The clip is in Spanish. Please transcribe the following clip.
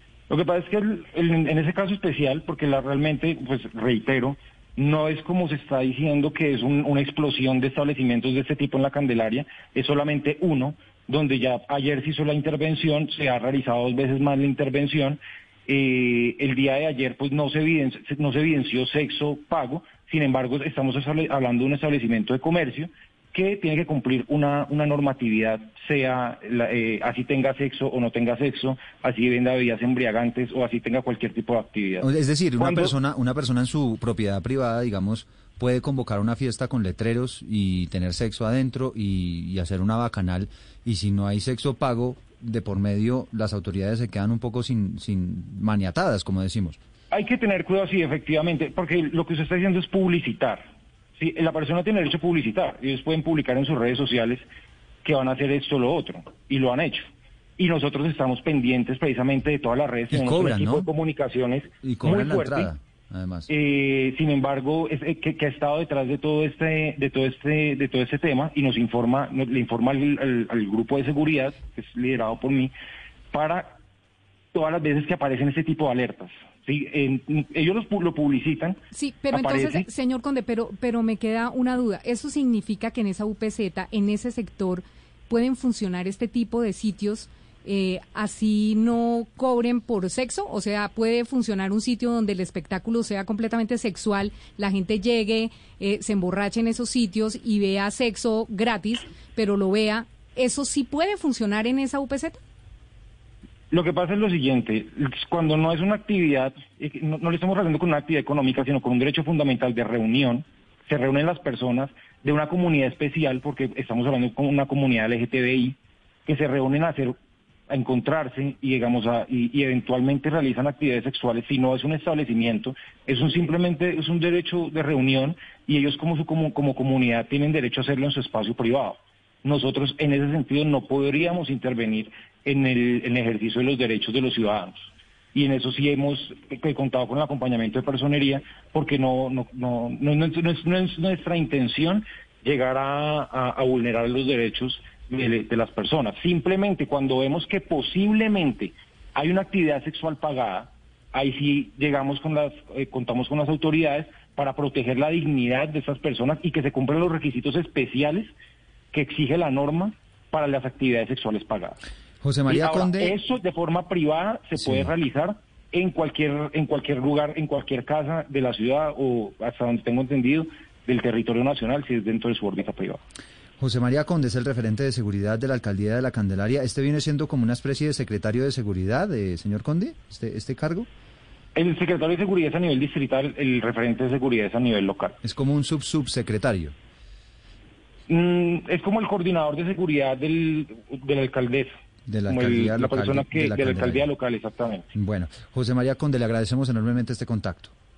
Lo que pasa es que en ese caso especial, porque la realmente, pues reitero, no es como se está diciendo que es una explosión de establecimientos de este tipo en la Candelaria, es solamente uno, donde ya ayer se hizo la intervención, se ha realizado dos veces más la intervención. Eh, el día de ayer pues no se, evidenció, no se evidenció sexo pago, sin embargo estamos hablando de un establecimiento de comercio que tiene que cumplir una, una normatividad, sea eh, así tenga sexo o no tenga sexo, así venda bebidas embriagantes o así tenga cualquier tipo de actividad. Es decir, una persona, una persona en su propiedad privada, digamos, puede convocar una fiesta con letreros y tener sexo adentro y, hacer una bacanal y si no hay sexo pago de por medio las autoridades se quedan un poco sin, sin maniatadas, como decimos. Hay que tener cuidado, sí, efectivamente, porque lo que usted está haciendo es publicitar. ¿sí? La persona tiene derecho a publicitar. Ellos pueden publicar en sus redes sociales que van a hacer esto o lo otro, y lo han hecho. Y nosotros estamos pendientes precisamente de todas las redes, y tenemos cobran, un equipo ¿no? de comunicaciones Y cobran muy la fuerte. entrada, además. Eh, sin embargo, es, eh, que, que ha estado detrás de todo este, de todo este, de todo este tema y nos informa, nos, le informa al, al- al grupo de seguridad que es liderado por mí para todas las veces que aparecen este tipo de alertas. Sí, En- ellos los pu- lo publicitan. Sí, pero aparece. entonces, señor Conde, pero, pero me queda una duda. ¿Eso significa que en esa UPZ, en ese sector, pueden funcionar este tipo de sitios eh, así no cobren por sexo? O sea, ¿puede funcionar un sitio donde el espectáculo sea completamente sexual, la gente llegue, eh, se emborrache en esos sitios y vea sexo gratis, pero lo vea? ¿Eso sí puede funcionar en esa UPZ? Lo que pasa es lo siguiente, cuando no es una actividad, eh, no, no le estamos hablando con una actividad económica, sino con un derecho fundamental de reunión, se reúnen las personas de una comunidad especial, porque estamos hablando con una comunidad LGTBI, que se reúnen a hacer a encontrarse y digamos a, y, eventualmente realizan actividades sexuales si no es un establecimiento es un simplemente es un derecho de reunión y ellos como su como, como comunidad tienen derecho a hacerlo en su espacio privado. Nosotros en ese sentido no podríamos intervenir en el, ejercicio de los derechos de los ciudadanos. Y en eso sí hemos contado con el acompañamiento de personería porque no no no, no, es, nuestra intención llegar a vulnerar los derechos de, las personas. Simplemente cuando vemos que posiblemente hay una actividad sexual pagada, ahí sí llegamos con las, eh, contamos con las autoridades para proteger la dignidad de esas personas y que se cumplan los requisitos especiales que exige la norma para las actividades sexuales pagadas. José María Conde. Eso de forma privada se puede realizar en cualquier, en cualquier lugar, en cualquier casa de la ciudad o hasta donde tengo entendido del territorio nacional si es dentro de su órbita privada. José María Conde es el referente de seguridad de la alcaldía de la Candelaria. ¿Este viene siendo como una especie de secretario de seguridad, eh, señor Conde, este, este cargo? El secretario de seguridad es a nivel distrital, el referente de seguridad es a nivel local. Es como un sub-subsecretario. Mm, es como el coordinador de seguridad del, de la alcaldesa. De la alcaldía La persona que, de la alcaldía local, exactamente. Bueno, José María Conde, le agradecemos enormemente este contacto.